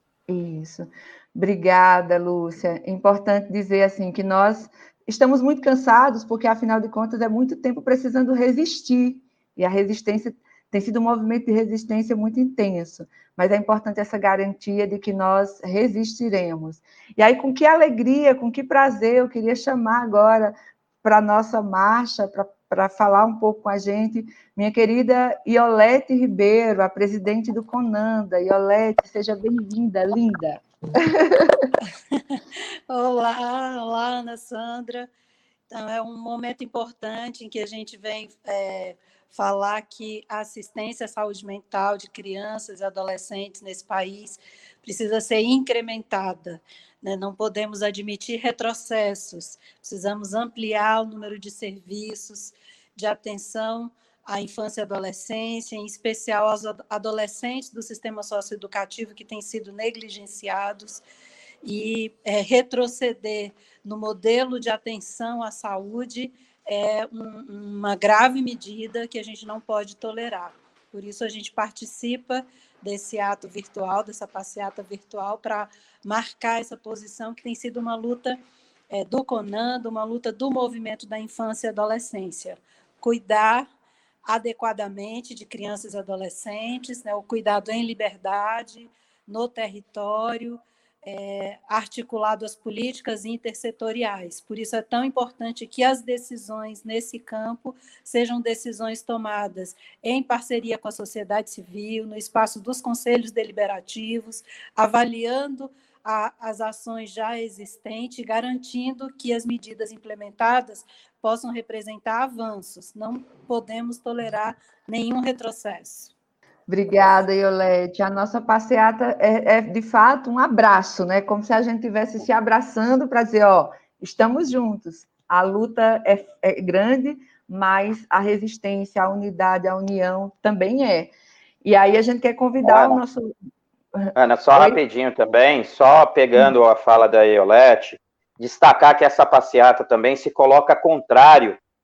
Isso. Obrigada, Lúcia. É importante dizer assim que nós estamos muito cansados, porque afinal de contas é muito tempo precisando resistir, e a resistência tem sido um movimento de resistência muito intenso, mas é importante essa garantia de que nós resistiremos. E aí, com que alegria, com que prazer eu queria chamar agora para a nossa marcha, para falar um pouco com a gente, minha querida Iolete Ribeiro, a presidente do Conanda. Iolete, seja bem-vinda, linda. olá, olá, Ana Sandra. Então, é um momento importante em que a gente vem é, falar que a assistência à saúde mental de crianças e adolescentes nesse país precisa ser incrementada. Né? Não podemos admitir retrocessos, precisamos ampliar o número de serviços de atenção à infância e adolescência, em especial aos adolescentes do sistema socioeducativo que têm sido negligenciados, e é, retroceder no modelo de atenção à saúde é um, uma grave medida que a gente não pode tolerar. Por isso, a gente participa desse ato virtual, dessa passeata virtual, para marcar essa posição que tem sido uma luta é, do CONAN, uma luta do movimento da infância e adolescência. Cuidar adequadamente de crianças e adolescentes, né, o cuidado em liberdade, no território, é, articulado às políticas intersetoriais. Por isso é tão importante que as decisões nesse campo sejam decisões tomadas em parceria com a sociedade civil, no espaço dos conselhos deliberativos, avaliando a, as ações já existentes, garantindo que as medidas implementadas possam representar avanços. Não podemos tolerar nenhum retrocesso. Obrigada, Iolete. A nossa passeata é, é, de fato um abraço, né? Como se a gente estivesse se abraçando para dizer, ó, estamos juntos. A luta é, é, grande, mas a resistência, a unidade, a união também é. E aí a gente quer convidar Ana, o nosso. Ana, só Oi? rapidinho também, só pegando a fala da Iolete, destacar que essa passeata também se coloca contrário